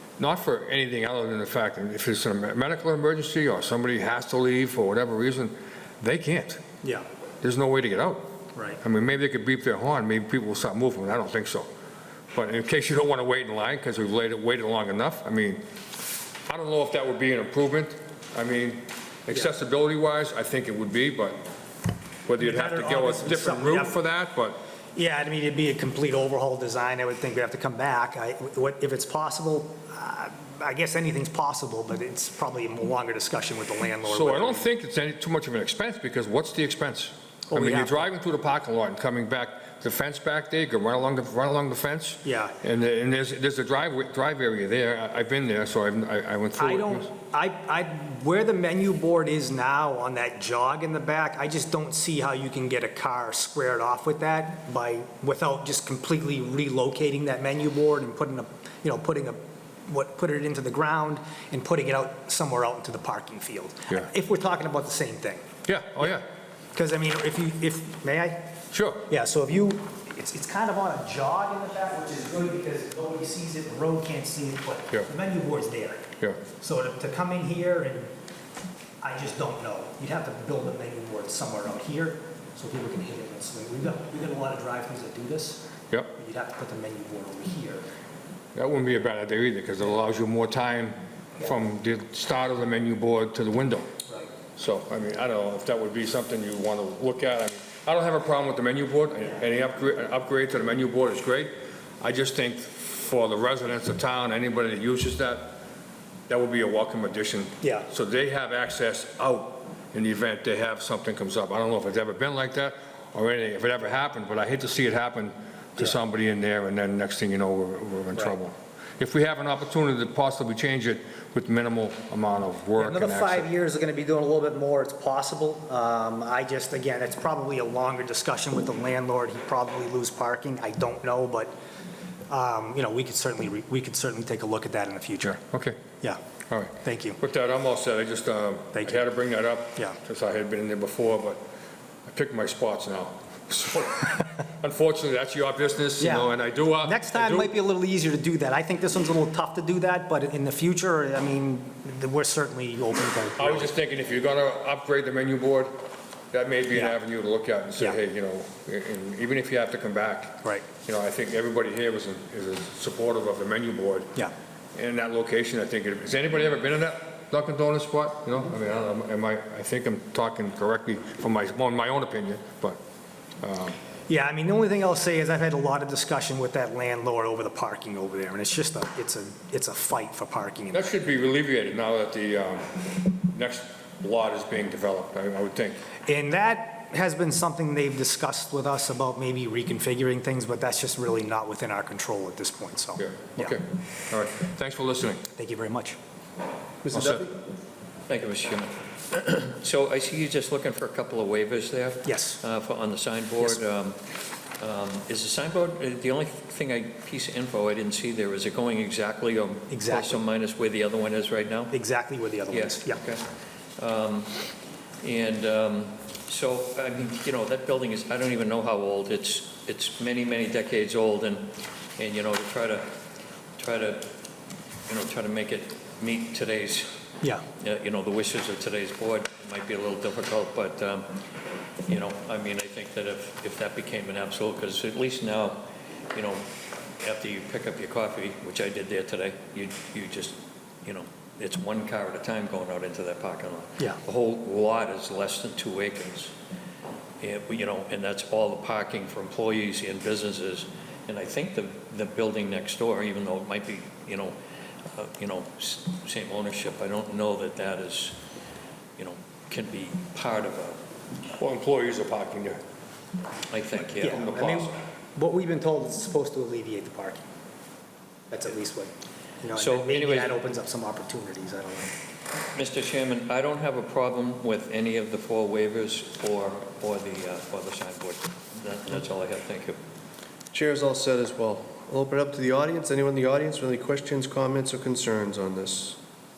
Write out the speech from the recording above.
Not for anything other than the fact that if it's a medical emergency or somebody has to leave for whatever reason, they can't. Yeah, There's no way to get out. right. I mean, maybe they could beep their horn, maybe people will stop moving, I don't think so. But in case you don't want to wait in line, because we've waited, waited long enough, I mean, I don't know if that would be an improvement. I mean, accessibility-wise, I think it would be, but whether you'd have to go a different route for that, but Yeah, I mean, it'd be a complete overhaul design. I would think we have to come back. I, what, if it's possible, uh, I guess anything's possible, but it's probably a longer discussion with the landlord. So I don't think it's any, too much of an expense, because what's the expense? Oh, I mean, yeah. you're driving through the parking lot and coming back, the fence back there, you can run along, the run along the fence. Yeah. And, the- and there's, there's a drive, drive area there, I- I've been there, so I've- I, I went through it. I don't, I, I, where the menu board is now on that jog in the back, I just don't see how you can get a car squared off with that by, without just completely relocating that menu board and putting a, you know, putting a, what, put it into the ground and putting it out somewhere out into the parking field. Yeah. If we're talking about the same thing. Yeah, oh, yeah, Because I mean, if you, if, may I? sure. Yeah, so if you, it's, it's kind of on a jog in the back, which is good because nobody sees it, the road can't see it, Yeah. but the menu board's there. Yeah. So to, to come in here and, I just don't know. You'd have to build a menu board somewhere out here so people can hit it and swing. We've got, we've got a lot of drive-throughs that do this. Yep. but You'd have to put the menu board over here. That wouldn't be a bad idea either, because it allows you more time from the start of the menu board to the window. Right. So, I mean, I don't know if that would be something you want to look at. I mean, I don't have a problem with the menu board. Any upgrade, an upgrade to the menu board is great. I just think for the residents of town, anybody that uses that, that would be a welcome addition. Yeah. So they have access out in the event they have, something comes up. I don't know if it's ever been like that or anything, if it ever happened, but I hate to see it happen to Yeah. somebody in there and then next thing you know, we're, we're in trouble. If we have an opportunity to possibly change it with minimal amount of work and Another access. five years, they're gonna be doing a little bit more, it's possible. Um, I just, again, it's probably a longer discussion with the landlord, he'd probably lose parking, I don't know, but, um, you know, we could certainly, re- we could certainly take a look at that in the Yeah, future. okay, Yeah, all right. thank you. With that, I'm all set. I just, um, I Thank you. had to bring that up. Yeah. Since I had been in there before, but I picked my spots now. So, Unfortunately, that's your business, you Yeah. know, and I do. uh, Next I time do- might be a little easier to do that. I think this one's a little tough to do that, but in the future, I mean, we're certainly open to. I was just thinking, if you're gonna upgrade the menu board, that may be an Yeah. avenue to look at and say, Yeah. hey, you know, and even if you have to come back. Right. You know, I think everybody here was, is supportive of the menu board. Yeah, in that location, I think, it- has anybody ever been in that Dunkin' Donuts spot? You know, I mean, I don't know, am I, I think I'm talking correctly from my, well, my own opinion, but, yeah, I mean, the only thing I'll say is I've had a lot of discussion with that landlord over the parking over there, and it's just a, it's a, it's a fight for parking in that should be alleviated now that the, um, next lot is being developed, I, I would think. And that has been something they've discussed with us about maybe reconfiguring things, but that's just really not within our control at this point, so. Yeah, yeah. okay, all right, thanks for listening. Thank you very much. All Mr. set. Duffy? Thank you, Mr. Chairman. So I see you're just looking for a couple of waivers there Yes. uh, for- on the signboard. Um, um, Is the signboard, uh, the only thing I, piece of info I didn't see there, is it going exactly or plus Exactly. or minus where the other one is right now? Exactly where the other one Yes, is. Yeah. okay. Um, And um, so, I mean, you know, that building is, I don't even know how old, it's, it's many, many decades old, and, and, you know, to try to, try to, you know, try to make it meet today's Yeah, uh, you know, the wishes of today's board might be a little difficult, but, um, you know, I mean, I think that if, if that became an absolute, because at least now, you know, after you pick up your coffee, which I did there today, you, you just, you know, it's one car at a time going out into that parking lot. Yeah. The whole lot is less than two acres. And, you know, and that's all the parking for employees and businesses. And I think the, the building next door, even though it might be, you know, uh, you know, s- same ownership, I don't know that that is, you know, can be part of a, Well, employees are parking there. I think, yeah. yeah. I mean, what we've been told is it's supposed to alleviate the parking. That's at least what, you know, So and maybe anyways- that opens up some opportunities, I don't know. Mr. Chairman, I don't have a problem with any of the four waivers or, or the, uh, or the signboard. That- That's all I have, thank you. Chair's all set as well. I'll open it up to the audience. Anyone in the audience with any questions, comments, or concerns on this?